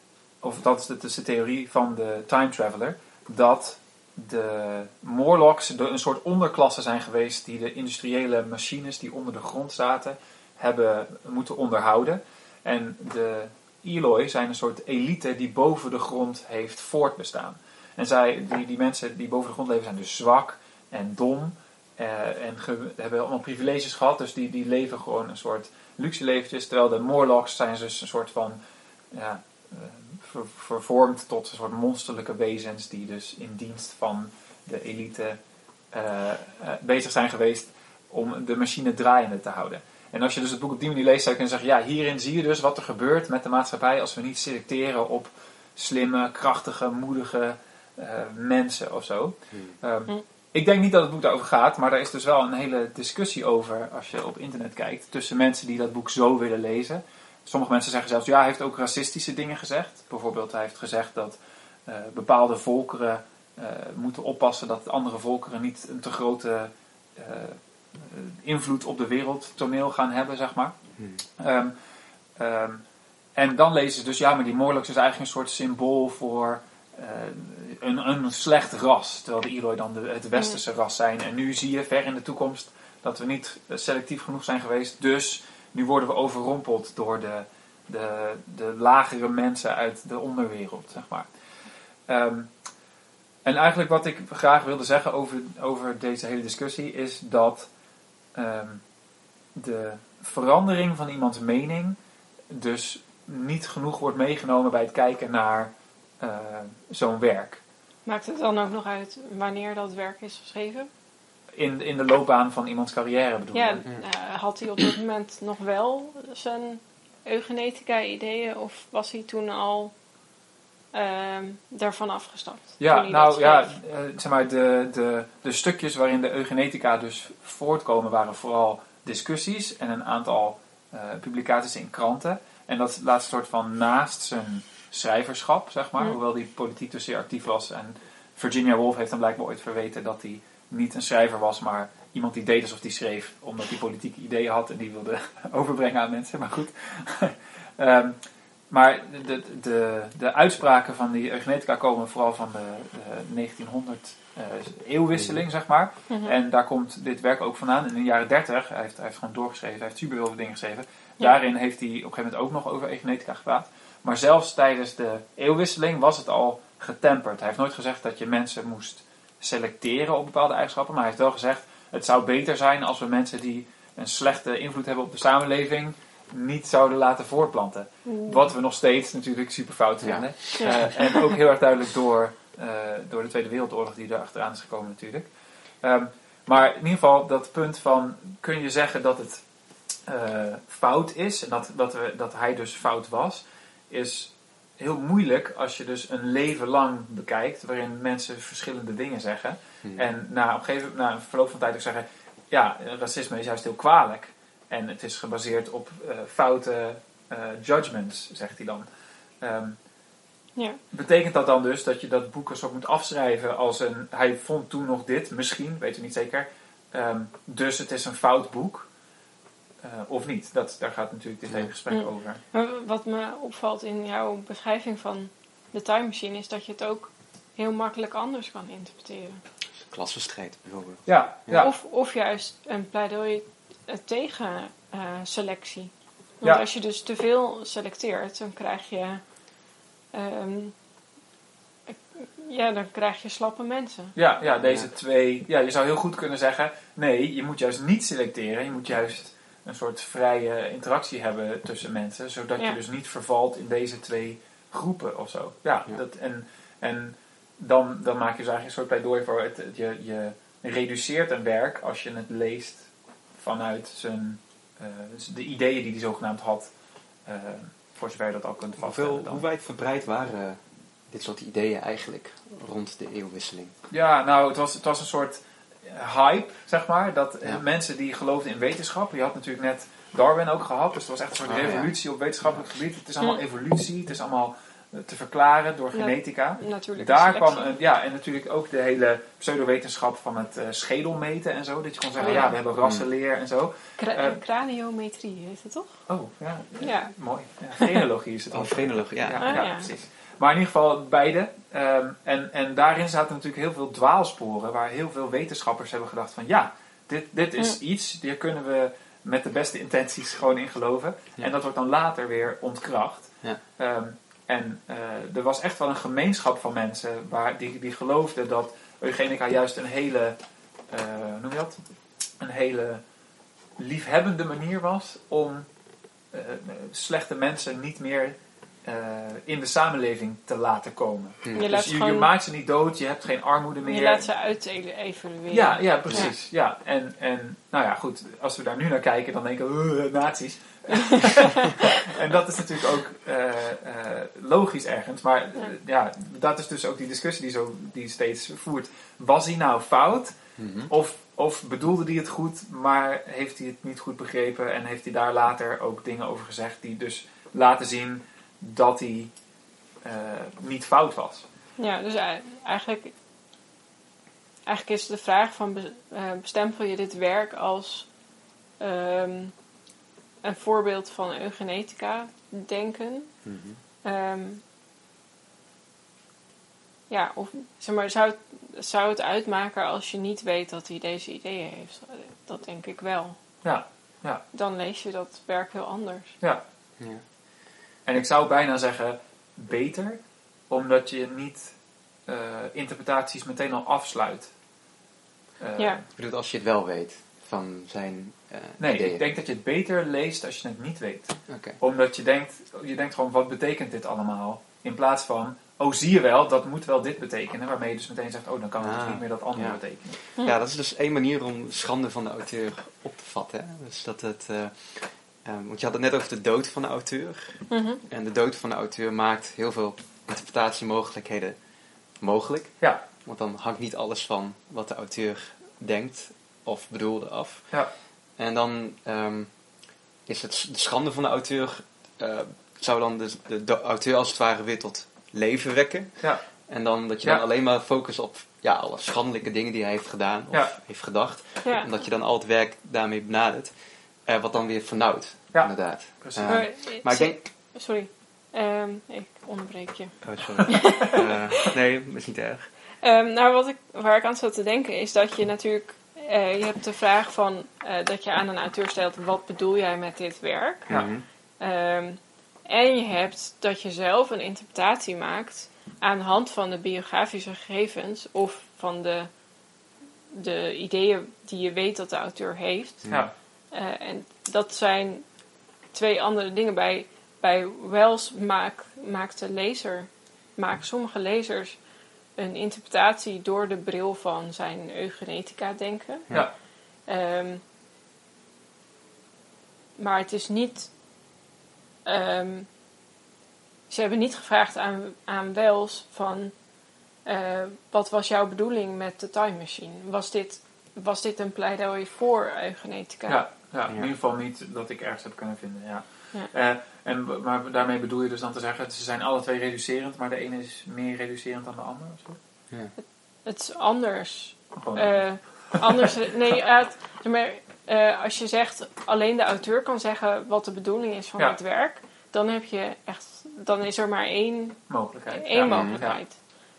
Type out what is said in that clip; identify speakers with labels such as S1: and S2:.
S1: of dat is de, theorie van de time traveler, dat de Morlocks een soort onderklasse zijn geweest die de industriële machines die onder de grond zaten hebben moeten onderhouden. En de Eloy zijn een soort elite die boven de grond heeft voortbestaan. En zij, die, die mensen die boven de grond leven zijn dus zwak en dom. eh, en hebben allemaal privileges gehad. Dus die, die leven gewoon een soort luxe leventjes. Terwijl de Morlocks zijn dus een soort van... Ja, eh, ver- vervormd tot een soort monsterlijke wezens. Die dus in dienst van de elite eh, bezig zijn geweest om de machine draaiende te houden. En als je dus het boek op die manier leest, zou je kunnen zeggen: ja, hierin zie je dus wat er gebeurt met de maatschappij als we niet selecteren op slimme, krachtige, moedige mensen of zo. Ehm,
S2: Hm.
S1: Ik denk niet dat het boek daarover gaat, maar er is dus wel een hele discussie over als je op internet kijkt tussen mensen die dat boek zo willen lezen. Sommige mensen zeggen zelfs, ja, hij heeft ook racistische dingen gezegd. Bijvoorbeeld, hij heeft gezegd dat eh, bepaalde volkeren eh, moeten oppassen dat andere volkeren niet een te grote eh, invloed op de wereldtoneel gaan hebben, zeg maar.
S3: Hmm.
S1: Ehm, ehm, en dan lezen ze dus, ja, maar die Morlocks is eigenlijk een soort symbool voor eh, een, een slecht ras. Terwijl de Eloy dan de, het westerse ras zijn. En nu zie je ver in de toekomst dat we niet eh, selectief genoeg zijn geweest. Dus nu worden we overrompeld door de, de, de lagere mensen uit de onderwereld, zeg maar. Ehm, en eigenlijk wat ik graag wilde zeggen over, over deze hele discussie is dat ehm, de verandering van iemands mening dus niet genoeg wordt meegenomen bij het kijken naar eh, zo'n werk.
S2: Maakt het dan ook nog uit wanneer dat werk is geschreven?
S1: In, in de loopbaan van iemands carrière bedoel
S2: Ja,
S1: je?
S2: eh, had hij op dat moment nog wel zijn eugenetica-ideeën of was hij toen al ehm, daarvan afgestapt?
S1: Ja, nou ja, eh, zeg maar, de, de, de stukjes waarin de eugenetica dus voortkomen waren vooral discussies en een aantal eh, publicaties in kranten. En dat laat een soort van naast zijn schrijverschap, zeg maar, hoewel die politiek dus zeer actief was. En Virginia Woolf heeft hem blijkbaar ooit verweten dat hij niet een schrijver was, maar iemand die deed alsof hij schreef, omdat hij politieke ideeën had en die wilde overbrengen aan mensen. Maar goed. Ehm, maar de, de, de uitspraken van die eugenetica komen vooral van de, de 1900 eh, eeuwwisseling, zeg maar.
S2: Mhm.
S1: En daar komt dit werk ook vandaan. In de jaren 30, hij heeft, hij heeft gewoon doorgeschreven, hij heeft super heel veel dingen geschreven.
S2: Ja.
S1: Daarin heeft hij op een gegeven moment ook nog over eugenetica gepraat. Maar zelfs tijdens de eeuwwisseling was het al getemperd. Hij heeft nooit gezegd dat je mensen moest selecteren op bepaalde eigenschappen. Maar hij heeft wel gezegd, het zou beter zijn als we mensen die een slechte invloed hebben op de samenleving niet zouden laten voortplanten. Wat we nog steeds natuurlijk super fout vinden.
S2: Ja.
S1: Eh, en ook heel erg duidelijk door, eh, door de Tweede Wereldoorlog die er achteraan is gekomen natuurlijk. Ehm, maar in ieder geval dat punt van, kun je zeggen dat het eh, fout is, en dat, dat, we, dat hij dus fout was, is heel moeilijk als je dus een leven lang bekijkt, waarin mensen verschillende dingen zeggen.
S3: Hmm.
S1: En na, op een gegeven na een verloop van tijd ook zeggen, ja, racisme is juist heel kwalijk. En het is gebaseerd op eh, foute eh, judgments, zegt hij dan. Ehm,
S2: Ja.
S1: Betekent dat dan dus dat je dat boek een soort moet afschrijven als een... Hij vond toen nog dit, misschien, weten we niet zeker. Ehm, dus het is een fout boek. Eh, of niet? Dat, daar gaat natuurlijk dit hele gesprek
S2: Ja.
S1: over.
S2: Maar wat me opvalt in jouw beschrijving van de time machine is dat je het ook heel makkelijk anders kan interpreteren.
S3: Klassenstrijd bijvoorbeeld.
S1: Ja, ja.
S2: Of, of juist een pleidooi eh, tegen eh, selectie. Want
S1: Ja.
S2: als je dus te veel selecteert, dan krijg je. ehm, ja, dan krijg je slappe mensen.
S1: Ja, ja, deze twee. Ja, je zou heel goed kunnen zeggen: nee, je moet juist niet selecteren. Je moet juist een soort vrije interactie hebben tussen mensen, zodat
S2: Ja.
S1: je dus niet vervalt in deze twee groepen of zo. Ja,
S3: Ja.
S1: Dat, en, en dan, dan maak je dus eigenlijk een soort pleidooi voor het. het- Je, je reduceert een werk als je het leest vanuit zijn, eh, de ideeën die hij zogenaamd had, eh, voor zover je dat al kunt vaststellen.
S3: Hoeveel, hoe wijdverbreid waren dit soort ideeën eigenlijk rond de eeuwwisseling?
S1: Ja, nou, het was, het was een soort. Hype, zeg maar. Dat eh,
S3: Ja.
S1: mensen die geloofden in wetenschap. Je had natuurlijk net Darwin ook gehad. Dus het was echt een soort
S3: Oh, ja.
S1: revolutie op wetenschappelijk gebied. Het is allemaal
S2: Hm.
S1: evolutie. Het is allemaal eh, te verklaren door genetica.
S2: Natuurlijk.
S1: Daar kwam, een- ja, en natuurlijk ook de hele pseudowetenschap van het eh, schedelmeten en zo. Dat je kon zeggen,
S2: Oh,
S1: ja.
S2: ja.
S1: we hebben rassenleer en zo.
S2: Kra-
S1: eh,
S2: craniometrie heet het toch?
S1: Oh, ja.
S2: Ja.
S1: Mooi. Ja, genealogie is het
S3: Oh,
S1: ook.
S3: frenologie, ja.
S1: Ja,
S2: Ah,
S1: ja,
S2: ja.
S1: precies. Maar in ieder geval beide. Ehm, en, en daarin zaten natuurlijk heel veel dwaalsporen waar heel veel wetenschappers hebben gedacht van ja, dit, dit is iets, hier kunnen we met de beste intenties gewoon in geloven.
S3: Ja.
S1: En dat wordt dan later weer ontkracht.
S3: Ja.
S1: Ehm, en eh, er was echt wel een gemeenschap van mensen waar, die, die geloofden dat eugenica juist een hele, eh, hoe noem je dat? Een hele liefhebbende manier was om eh, slechte mensen niet meer eh, in de samenleving te laten komen.
S2: Je
S1: Dus je,
S2: gewoon-
S1: je maakt ze niet dood, je hebt geen armoede meer.
S2: Je laat ze uit evalueren.
S1: Ja, ja, precies. Ja. En, en nou ja, goed, als we daar nu naar kijken, dan denken we, "Uh, nazi's. en dat is natuurlijk ook eh, eh, logisch ergens. Maar ja, dat is dus ook die discussie die, zo, die steeds voert. Was hij nou fout?
S3: Mhm.
S1: Of, of bedoelde hij het goed, maar heeft hij het niet goed begrepen en heeft hij daar later ook dingen over gezegd die dus laten zien dat hij eh, niet fout was?
S2: Ja, dus ei- eigenlijk, eigenlijk is de vraag van eh, bestempel je dit werk als ehm, een voorbeeld van eugenetica denken?
S3: Mhm.
S2: Ehm, ja, of zeg maar, zou het, zou het uitmaken als je niet weet dat hij deze ideeën heeft? Dat denk ik wel.
S1: Ja, ja,
S2: Dan lees je dat werk heel anders.
S1: ja.
S3: Ja.
S1: En ik zou bijna zeggen beter, omdat je niet eh, interpretaties meteen al afsluit. Eh,
S2: Ja.
S3: Ik bedoel, als je het wel weet van zijn eh
S1: Nee,
S3: ideeën.
S1: ik denk dat je het beter leest als je het niet weet.
S3: Oké.
S1: Omdat je denkt, je denkt gewoon, wat betekent dit allemaal? In plaats van, oh zie je wel, dat moet wel dit betekenen. Waarmee je dus meteen zegt, oh dan kan het dus
S3: Ah,
S1: niet meer dat andere
S3: ja.
S1: betekenen.
S3: Ja, dat is dus één manier om schande van de auteur op te vatten. Hè? Dus dat het, eh, eh, want je had het net over de dood van de auteur.
S2: Mhm.
S3: En de dood van de auteur maakt heel veel interpretatiemogelijkheden mogelijk.
S1: Ja,
S3: Want dan hangt niet alles van wat de auteur denkt of bedoelde af.
S1: ja,
S3: En dan ehm, is het de schande van de auteur, eh, zou dan de, de, de auteur als het ware weer tot leven wekken.
S1: ja,
S3: En dan dat je
S1: Ja.
S3: dan alleen maar focust op ja, alle schandelijke dingen die hij heeft gedaan of
S1: Ja.
S3: heeft gedacht. En dat je dan al het werk daarmee benadert. Eh, wat dan weer vernauwt,
S1: Ja.
S3: inderdaad.
S1: precies.
S3: Eh,
S2: Maar,
S3: maar ik denk...
S2: Sorry, Ehm, ik onderbreek je.
S3: Oh, sorry. Eh, nee, dat is niet erg.
S2: Ehm, nou, wat ik, waar ik aan zat te denken is dat je natuurlijk... eh, je hebt de vraag van eh, dat je aan een auteur stelt... wat bedoel jij met dit werk?
S1: Ja.
S2: Ehm, en je hebt dat je zelf een interpretatie maakt... aan de hand van de biografische gegevens... of van de, de ideeën die je weet dat de auteur heeft...
S1: Ja,
S2: Eh, en dat zijn twee andere dingen. Bij, bij Wells maak, maakt de lezer, maken sommige lezers een interpretatie door de bril van zijn eugenetica denken.
S1: ja,
S2: Ehm, maar het is niet. ehm, ze hebben niet gevraagd aan, aan Wells van. eh, wat was jouw bedoeling met de time machine? Was dit, was dit een pleidooi voor eugenetica?
S1: ja, ja, in
S3: Ja.
S1: ieder geval niet dat ik ergens heb kunnen vinden. Ja.
S2: Ja.
S1: Eh, en, maar daarmee bedoel je dus dan te zeggen, ze zijn alle twee reducerend, maar de ene is meer reducerend dan de andere? Of zo?
S2: Het is anders. Eh, anders, nee, ja, het- maar, eh, als je zegt alleen de auteur kan zeggen wat de bedoeling is van
S1: Ja.
S2: het werk, dan heb je echt, dan is er maar één,
S1: mogelijkheid.
S2: één
S1: ja.
S2: mogelijkheid.